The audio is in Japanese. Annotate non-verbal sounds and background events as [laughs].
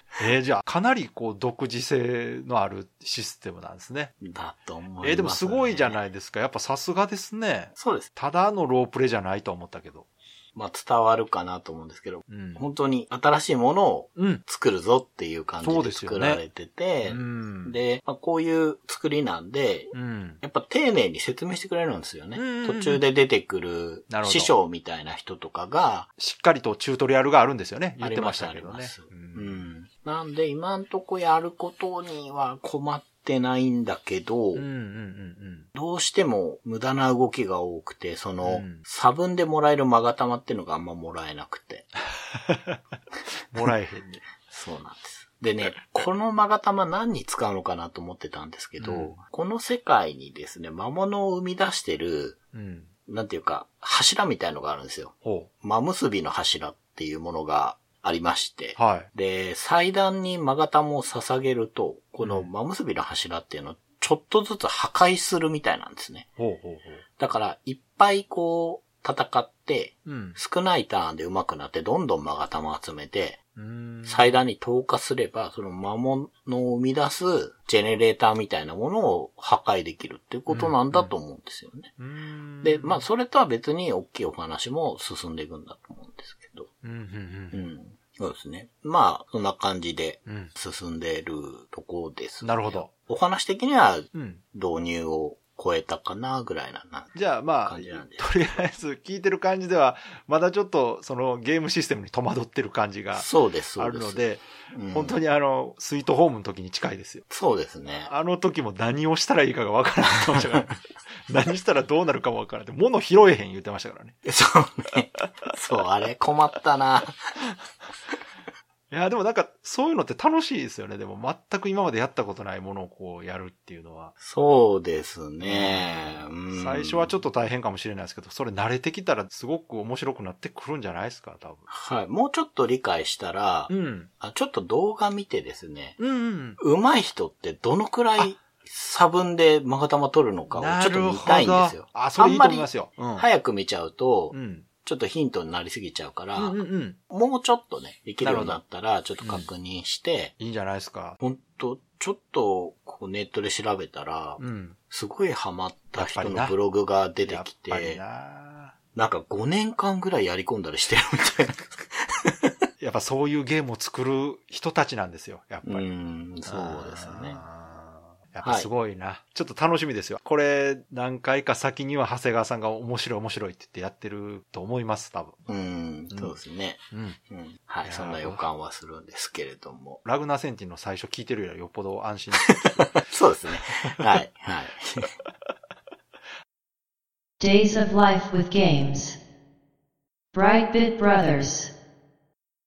えーじゃあ、かなりこう、独自性のあるシステムなんですね。だと思います、。えーでもすごいじゃないいですか。やっぱさすがですね。そうです。ただのロープレじゃないと思ったけど。まあ、伝わるかなと思うんですけど、うん。本当に新しいものをうん。作るぞっていう感じそうでですよね作られてて、うん。で、まあ、こういう作りなんで、うん。やっぱ丁寧に説明してくれるんですよね。うんうんうん途中で出てくるなるほど師匠みたいな人とかが、しっかりとチュートリアルがあるんですよね。言ってましたけどありねます。あうりんますうんなんで今んとこやることには困ってないんだけど、うんうんうんどうしても無駄な動きが多くて、その、うん差分でもらえるマガタマっていうのがあんまもらえなくて。うん。もらえへ [laughs] んね。そうなんです。でね、このマガタマ何に使うのかなと思ってたんですけど、うんこの世界にですね、魔物を生み出してる、うん。なんていうか、柱みたいのがあるんですよ。ほマ結びの柱っていうものがありましてう。、はい。で、祭壇にマガタマを捧げると、このマ結びの柱っていうのをちょっとずつ破壊するみたいなんですね。ほうほうほだから、いっぱいこう、戦って、う。うん少ないターンで上手くなって、どんどんマガタマ集めて、うん。祭壇に投下すれば、その魔物を生み出すジェネレーターみたいなものを破壊できるっていうことなんだと思うんですよね。うんで、まあ、それとは別に大きいお話も進んでいくんだと思うんですけど。うんうんううんん。そうですね。まあ、そんな感じでうん。進んでるとこです、なるほど。お話的にはうん。導入を超えたかな、ぐらいななじゃあまあ、感じなんで。とりあえず聞いてる感じでは、まだちょっとそのゲームシステムに戸惑ってる感じがそうです、そあうるです。ので、うん本当にあの、スイートホームの時に近いですよ。そうですね。あの時も何をしたらいいかがわからないって言って [laughs] ましたから。何したらどうなるかもわからないって。物拾えへん言って [laughs] ましたからね。そうね。そう、あれ困ったな。いや、でもなんか、そういうのって楽しいですよね。でも、全く今までやったことないものをこう、やるっていうのは。そうですね。うん最初はちょっと大変かもしれないですけど、それ慣れてきたらすごく面白くなってくるんじゃないですか、多はい。もうちょっと理解したら、分。うん。あちょっと動画見てですね、うんうん。上手い人ってどのくらい差分で勾玉取るのかをちょっと見たいんですよ。あ、それいいと思いますよ。うん。い。早く見ちゃうとう、ん。ちょっとヒントになりすぎちゃうから、うんうんうん。もうちょっとね、できるようになったら、ちょっと確認して、いいんじゃないですか。ほんと、ちょっと、こうネットで調べたら、うん。すごいハマった人やっぱりのなブログが出てやっきぱりて、ななんか5年間ぐらいやり込んだりしてるみたいな。やっぱそういうゲームを作る人たちなんですよ、やっうぱり。ーん、そうですね。あー。やっぱすごいな、ちょっと楽しみですよ。これ、何回か先には長谷川さんが面白い面白いって言ってやってると思います、多分。うん、そうですね。うん。うん。はいい、やそんな予感はするんですけれども。 [laughs] ラグナーセンティンの最初聞いてるよりはよっぽど [laughs] 安心。そうですね。はい、はい。 Days of Life with Games. Brightbit Brothers.